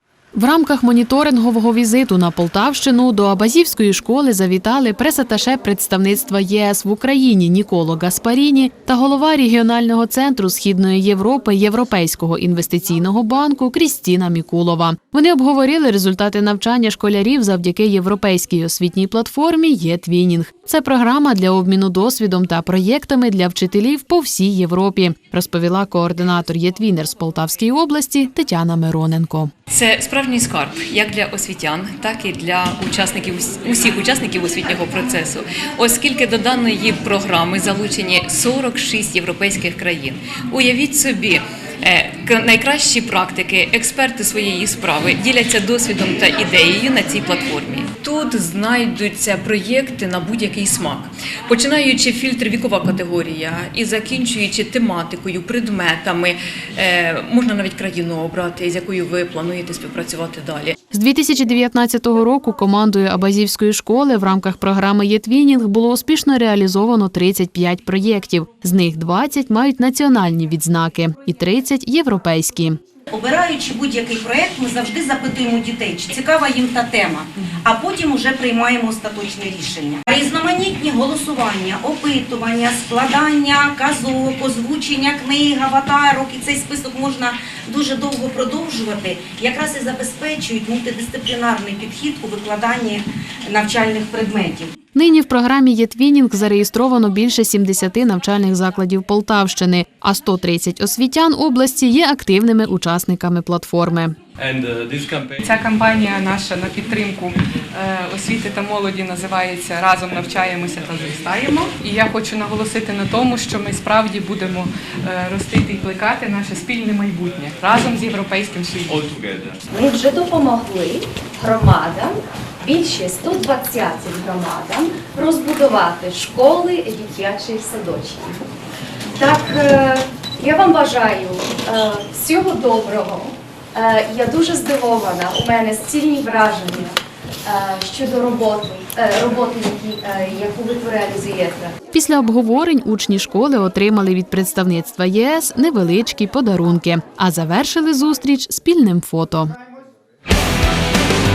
В рамках моніторингового візиту на Полтавщину до Абазівської школи завітали пресаташе представництва ЄС в Україні Ніколо Гаспаріні та голова регіонального центру Східної Європи Європейського інвестиційного банку Крістіна Мікулова. Вони обговорили результати навчання школярів завдяки європейській освітній платформі «Єтвінінг». Це програма для обміну досвідом та проєктами для вчителів по всій Європі, розповіла координатор «Єтвінер» з Полтавської області Тетяна Мироненко. Це справжній скарб як для освітян, так і для учасників усіх учасників освітнього процесу, оскільки до даної програми залучені 46 європейських країн. Уявіть собі. Е, Найкращі практики, експерти своєї справи діляться досвідом та ідеєю на цій платформі. Тут знайдуться проєкти на будь-який смак, починаючи фільтр вікова категорія і закінчуючи тематикою, предметами. Е, Можна навіть країну обрати, з якою ви плануєте співпрацювати далі. З 2019 року командою Абазівської школи в рамках програми «Єтвінінг» було успішно реалізовано 35 проєктів. З них 20 мають національні відзнаки і 30 – європейські. Обираючи будь-який проєкт, ми завжди запитуємо дітей, чи цікава їм та тема, а потім уже приймаємо остаточне рішення. Різноманітні голосування, опитування, складання казок, озвучення книг, аватарок, і цей список можна дуже довго продовжувати, якраз і забезпечують мультидисциплінарний підхід у викладанні навчальних предметів. Нині в програмі «Єтвінінг» зареєстровано більше 70 навчальних закладів Полтавщини, а 130 освітян області є активними учасниками платформи. Ця кампанія наша на підтримку е, освіти та молоді називається Разом навчаємося та зростаємо. І я хочу наголосити на тому, що ми справді будемо е, ростити і плекати наше спільне майбутнє разом з європейським союзом. Ми вже допомогли громадам, більше 120 громадам, розбудувати школи і дитячі садочки. Так, е, я вам бажаю всього доброго. Е, Я дуже здивована. У мене цільні враження е, щодо роботи, е, роботи, яку ви реалізуєте. Після обговорень учні школи отримали від представництва ЄС невеличкі подарунки, а завершили зустріч спільним фото.